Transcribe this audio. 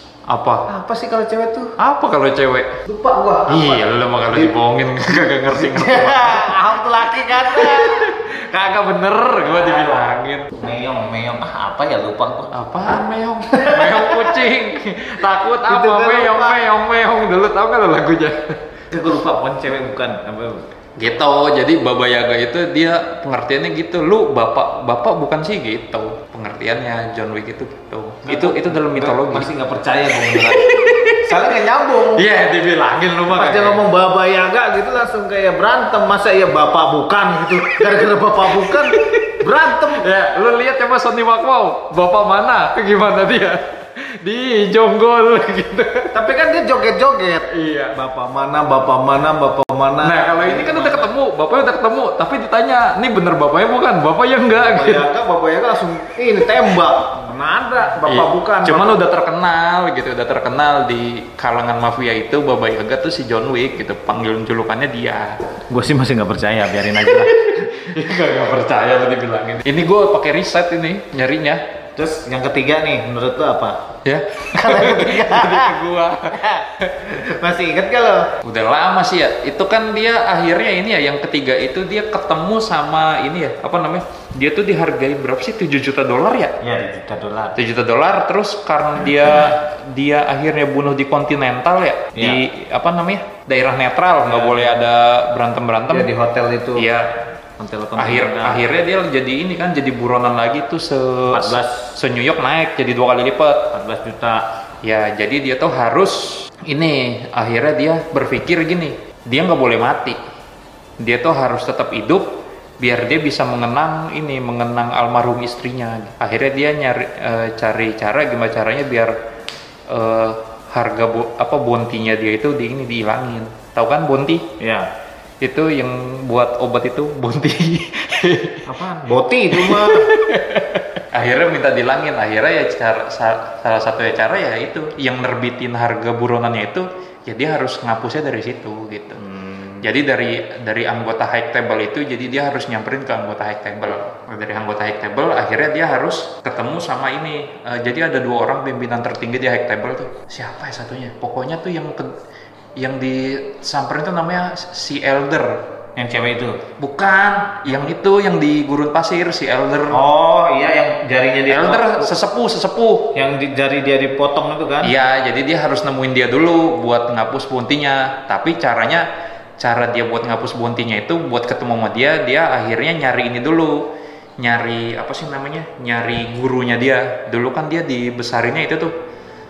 apa Apa sih kalau cewek tuh? apa kalau cewek Lupa gua. iya lu mah kalau dibohongin kagak ngerti ngerti Iya. Ahong tuh laki kan. kagak bener gua dibilangin Meyong, Meyong. Ah, apa ya lupa gua. apaan meong meong kucing takut Itu apa udah meong lupa. meong meong dulu tau kan lu lagunya Kayak gua lupa pokoknya cewek bukan apa. gitu jadi Baba Yaga itu dia pengertiannya gitu lu bapak bapak bukan sih gitu pengertiannya John Wick itu gitu itu itu dalam mitologi Masih nggak percaya gua beneran. Soalnya nggak nyambung. iya dibilangin lu mah Pas dia kagak. ngomong Baba Yaga gitu langsung kayak berantem. Masa iya bapak bukan gitu. Gara-gara bapak bukan berantem. Ya, lu lihat coba Sony Wakwau, bapak mana? Gimana dia? Di jonggol gitu. Tapi kan dia joget-joget. Iya. Bapak mana, bapak mana, bapak mana. Nah, kalau ini kan udah ketemu, bapaknya udah ketemu, tapi ditanya, "Nih bener bapaknya bukan? Bapaknya enggak?" Bapak ya, gitu. Yaga, bapak Yaga langsung ini tembak. Mana ada, bapak Iya. bukan. Cuman udah terkenal gitu, udah terkenal di kalangan mafia itu Baba Yaga tuh si John Wick gitu, panggilan julukannya dia. gue sih masih nggak percaya, biarin aja lah. Gak, percaya lo dibilangin. Ini gue pakai riset ini nyarinya, Terus yang ketiga nih, menurut lo apa? ya. Jadi ke gua. Masih inget gak lo? Udah lama sih ya. Itu kan dia akhirnya ini ya yang ketiga itu dia ketemu sama ini ya, apa namanya? Dia tuh dihargain berapa sih? 7 juta dolar ya? Ya, juta dolar. 7 juta dolar terus karena dia dia akhirnya bunuh di kontinental ya, di apa namanya? daerah netral, nggak boleh ada berantem-berantem. Dia di hotel itu. Iya. Hotel Akhir akhirnya dia jadi ini kan jadi buronan lagi tuh se 14. se New York naik jadi dua kali lipat. 14 juta. Ya, jadi dia tuh harus ini akhirnya dia berpikir gini, dia nggak boleh mati. Dia tuh harus tetap hidup biar dia bisa mengenang ini, mengenang almarhum istrinya. Akhirnya dia nyari eh, cari cara gimana caranya biar eh, harga bo- apa bontinya dia itu di ini dihilangin. Tahu kan bonti? Iya. Itu yang buat obat itu bonti. Apaan? Boti itu mah. akhirnya minta dilangin akhirnya ya cara- sa- salah satu ya cara ya itu yang nerbitin harga buronannya itu ya dia harus ngapusnya dari situ gitu jadi dari dari anggota high table itu jadi dia harus nyamperin ke anggota high table Nah, dari anggota high table akhirnya dia harus ketemu sama ini Eh, jadi ada dua orang pimpinan tertinggi di high table tuh siapa ya satunya pokoknya tuh yang ke- yang disamperin tuh namanya si elder yang cewek itu. bukan yang itu yang di gurun pasir si elder Oh iya yang jarinya dia. Elder sesepuh sesepuh. Yang di, jari dia dipotong itu kan? Iya, jadi dia harus nemuin dia dulu buat ngapus bounty-nya. Tapi caranya cara dia buat ngapus bounty-nya itu buat ketemu sama dia, dia akhirnya nyari ini dulu. Nyari apa sih namanya? Nyari gurunya dia. Dulu kan dia dibesarinnya itu tuh